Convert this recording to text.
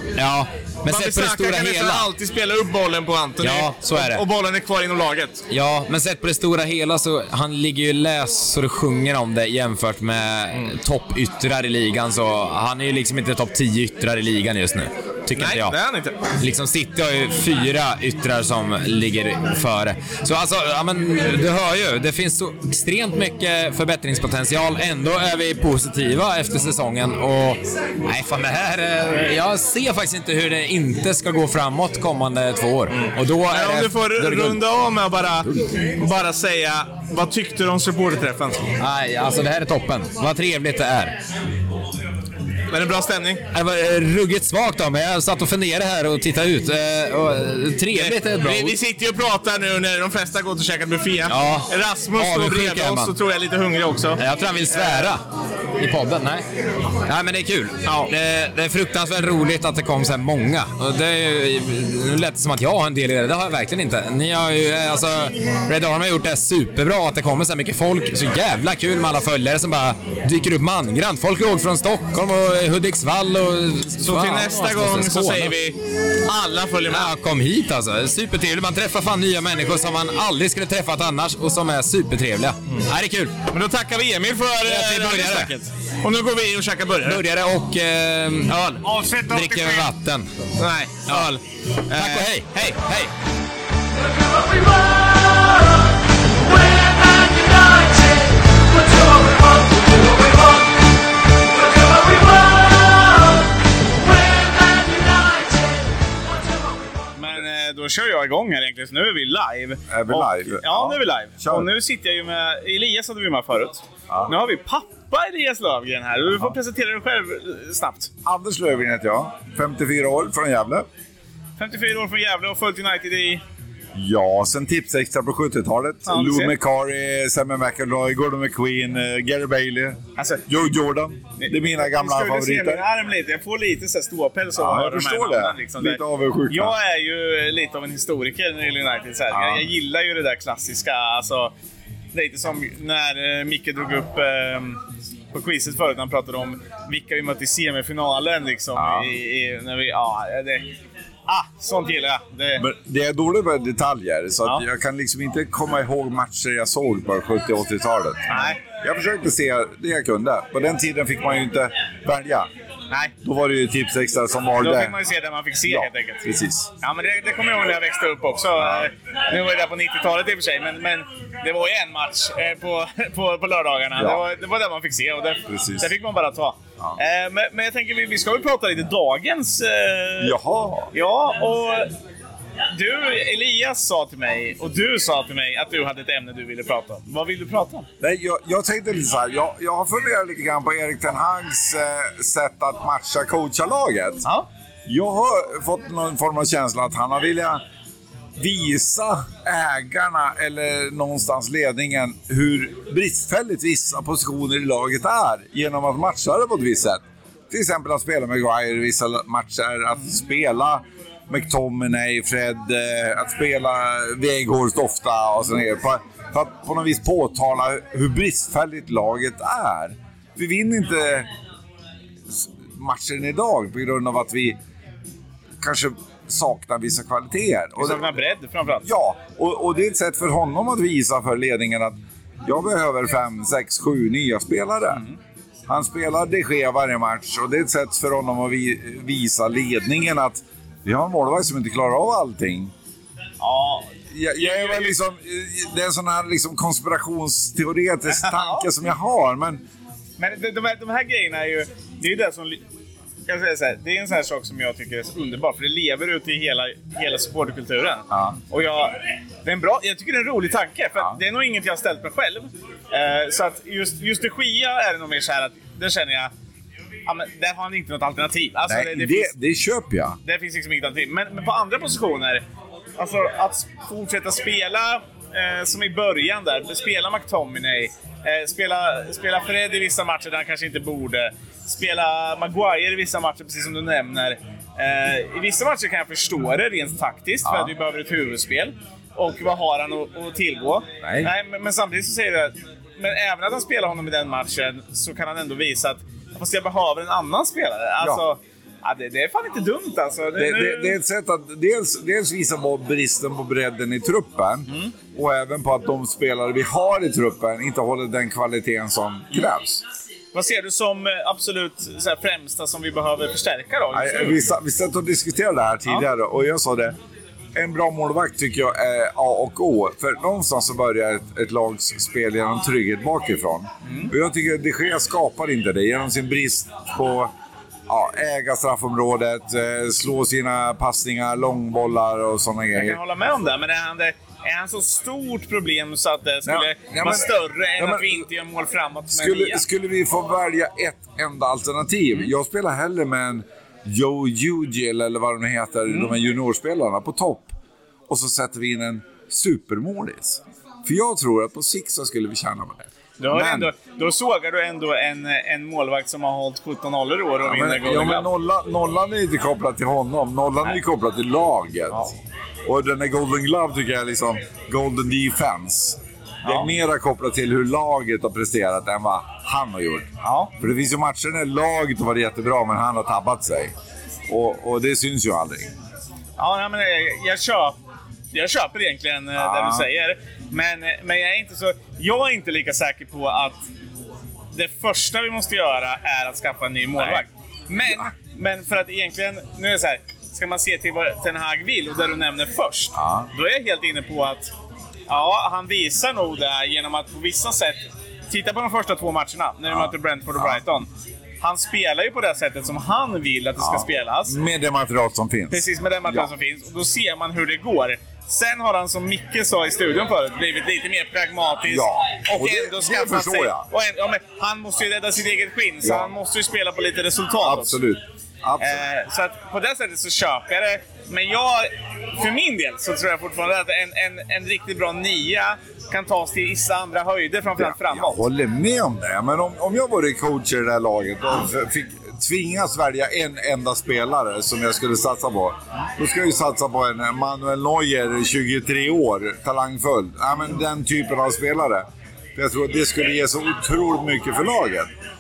Ja, men sett på det stora kan hela. alltid spela upp bollen på Anthony. Ja, så är det. Och bollen är kvar inom laget. Ja, men sett på det stora hela så han ligger ju läs så det sjunger om det jämfört med Mm. toppyttrar i ligan. Så han är ju liksom inte topp 10 yttrar i ligan just nu. Tycker Nej, inte jag. det är han inte. Liksom City har ju fyra yttrar som ligger före. Så alltså, ja men du hör ju. Det finns så extremt mycket förbättringspotential. Ändå är vi positiva efter säsongen och... Nej, fan det här... eh, Jag ser faktiskt inte hur det inte ska gå framåt kommande två år. Och då Men är om det... du får runda av med att bara, bara säga, vad tyckte du om supporterträffen? Nej, alltså det här är toppen. Vad trevligt det är. Var det bra stämning? Det var eh, ruggigt svagt då, men jag satt och funderade här och tittade ut. Eh, Och eh, trevligt är bra Vi, vi sitter ju och pratar nu när de flesta gått och käkat buffé. Ja. Rasmus står bredvid oss och tror jag är lite hungrig också. Jag tror han vill svära i podden. Nej. Nej, men det är kul. Ja. Det, det är fruktansvärt roligt att det kom så här många. Och det är ju, nu lät det som att jag har en del i det. Det har jag verkligen inte. Ni har ju, eh, alltså, Red Army har gjort det superbra att det kommer så här mycket folk. Så jävla kul med alla följare som bara dyker upp mangrant. Folk låg från Stockholm och Hudiksvall och... Så till nästa gång så säger vi, alla följer med. Ja, kom hit alltså. Supertrevligt. Man träffar fan nya människor som man aldrig skulle träffat annars och som är supertrevliga. Ja, det är kul. Men då tackar vi Emil för Ja, eh, burgare. snacket. Och nu går vi och käkar burgare. Burgare och eh, öl. Avsnitt Dricker vatten. Nej, öl. Tack och hej. Eh, hej, hej. Eh, då kör jag igång här egentligen, så nu är vi live. Är vi live? Och, ja, ja, nu är vi live. Kör. Och nu sitter jag ju med... Elias hade vi med förut. Ja. Nu har vi pappa Elias Lövgren här. Du får presentera dig själv eh, snabbt. Anders Löfgren heter jag. 54 år, från Gävle. 54 år från Gävle och följt United i... Ja, sen Tipsextra på 70-talet. Ja, Lou. McCarry, Sammy McElroy, Gordon McQueen, eh, Gary Bailey, Alltså, Joe Jordan. Det är mina gamla du se min favoriter. arm lite? Jag får lite så här ståpäls av Ja, jag höra de här förstår det. namnen, Liksom. Lite avundsjuka. Jag är ju lite av en historiker när det gäller United. Så. Ja. Jag, jag gillar ju det där klassiska. Alltså, lite som när eh, Micke drog upp eh, på quizet förut när han pratade om vilka vi mötte i semifinalen. Liksom, Ja. i, i, när vi, ja, det, ah, sånt gillar jag. Det, Men det är dåligt med detaljer, så att Ja. jag kan liksom inte komma ihåg matcher jag såg på 70 80-talet. nej, Jag försökte se det jag kunde. På den tiden fick man ju inte välja. Nej. Då var det ju Tipsextra som Då valde. fick man ju se det man fick se Ja, helt enkelt. precis. Ja, men det, det kommer jag ihåg när jag växte upp också. Nu var det där på 90-talet i och för sig, men, men det var ju en match eh, på, på, på lördagarna. Ja. Det, var, det var det man fick se och det, Precis. det fick man bara ta. Ja. Eh, Men, men jag tänker, vi, vi ska väl prata lite dagens... eh, Jaha. Ja, och du, Elias sa till mig, och du sa till mig att du hade ett ämne du ville prata om. Vad vill du prata om? Nej, jag, jag tänkte lite så här. Jag, jag har funderat lite grann på Erik Ten Hags eh, sätt att matcha coacha laget. Ja. Jag har fått någon form av känsla att han har velat visa ägarna eller någonstans ledningen hur bristfälligt vissa positioner i laget är genom att matcha det på ett visst sätt. Till exempel att spela Maguire i vissa matcher, att spela McTominay, Fred, eh, att spela Weghorst ofta och sådär. För, för att på något vis påtala hur bristfälligt laget är. Vi vinner inte matchen idag på grund av att vi kanske saknar vissa kvaliteter. Vi det- saknar bredd framförallt. Ja, och, och det är ett sätt för honom att visa för ledningen att jag behöver fem, sex, sju nya spelare. Han spelar de Gea varje match och det är ett sätt för honom att vi, visa ledningen att vi har en målvakt som inte klarar av allting. Ja, Jag, jag är väl liksom, det är en sån här liksom konspirationsteoretisk tanke som jag har, men Men de, de, här, de här grejerna är ju... Det är det som... Jag säga så här, det är en sån här sak som jag tycker är så underbar, för det lever ute i hela, hela supporterkulturen. Ja. Och jag, det är en bra, jag tycker det är en rolig tanke, för Ja. det är nog inget jag har ställt mig själv. Eh, så att just, just det Skia är det nog mer så här att, där känner jag... Ja, men där har han inte något alternativ. Alltså, nej, det, det, det, finns, det köper jag. det finns liksom inget alternativ. Men, men på andra positioner, alltså att fortsätta spela eh, som i början där, spela McTominay, eh, spela, spela Fred i vissa matcher där han kanske inte borde, spela Maguire i vissa matcher, precis som du nämner. Eh, I vissa matcher kan jag förstå det rent taktiskt, för Ja. att vi behöver ett huvudspel. Och vad har han att, tillgå? Nej. men, men samtidigt så säger du att men även att han spelar honom i den matchen så kan han ändå visa att fast jag behöver en annan spelare. Alltså, ja. det, det är fan inte dumt alltså. Det, det, det är ett sätt att dels, dels visa på bristen på bredden i truppen Mm. och även på att de spelare vi har i truppen inte håller den kvaliteten som krävs. Vad ser du som eh, absolut här, främsta som vi behöver förstärka då? Vi, vi satt och diskuterade det här tidigare och jag sa det. En bra målvakt tycker jag är A och O. För någonstans så börjar ett, ett lags spel genom trygghet bakifrån. Mm. Och jag tycker att de Gea skapar inte det genom sin brist på ja, äga straffområdet, eh, slå sina passningar, långbollar och sådana Jag grejer. kan hålla med om det, men är han, det, är han så stort problem så att det skulle Ja, ja, vara men- större än ja, men- att vi inte gör mål framåt med Skulle, nia? skulle vi få välja ett enda alternativ. Mm. Jag spelar hellre med en Joe Ugil eller vad de heter, Mm. de här juniorspelarna på topp. Och så sätter vi in en supermålis. För jag tror att på sikt så skulle vi tjäna på det. Då, Men- ändå, då sågar du ändå en, en målvakt som har hållit 17 nollor i år och Ja, vinner Golden ja, men nolla, nollan är inte kopplad till honom. Nollan är ju kopplad till laget. Och den där Golden Glove tycker jag är liksom Golden Defense. Det är Ja. mera kopplat till hur laget har presterat än vad han har gjort. Ja. För det finns ju matcher när laget har varit jättebra, men han har tabbat sig. Och, och det syns ju aldrig. Ja, nej, men jag, jag, köp, jag köper egentligen eh, Ja. det du säger. Men, eh, men jag är inte så... Jag är inte lika säker på att det första vi måste göra är att skaffa en ny målvakt. Men, men för att egentligen... Nu är det så här. Ska man se till vad Ten Hag vill och det du nämner först. Ja. Då är jag helt inne på att ja, han visar nog det genom att på vissa sätt... Titta på de första två matcherna när vi Ja. möter Brentford och. Brighton. han spelar ju på det sättet som han vill att det ska Ja. spelas. Med det material som finns. Precis, med den material Ja. som finns. Och då ser man hur det går. Sen har han, som Micke sa i studion förut, blivit lite mer pragmatisk. Ja, och, och det- ändå det skaffat sig... jag. Och en, ja, han måste ju rädda sitt eget skinn, så han måste ju spela på lite resultat. Absolut. Absolut. Eh, så att på det sättet så köper jag det. Men jag, för min del, så tror jag fortfarande att en, en, en riktigt bra nia kan tas till vissa andra höjder, framförallt Jag framåt. håller med om det. Men om, om jag vore coach i det här laget och fick tvingas välja en enda spelare som jag skulle satsa på. Då ska jag ju satsa på en Manuel Neuer, 23 år, talangfull. Ja, men den typen av spelare. Jag tror att det skulle ge så otroligt mycket för laget.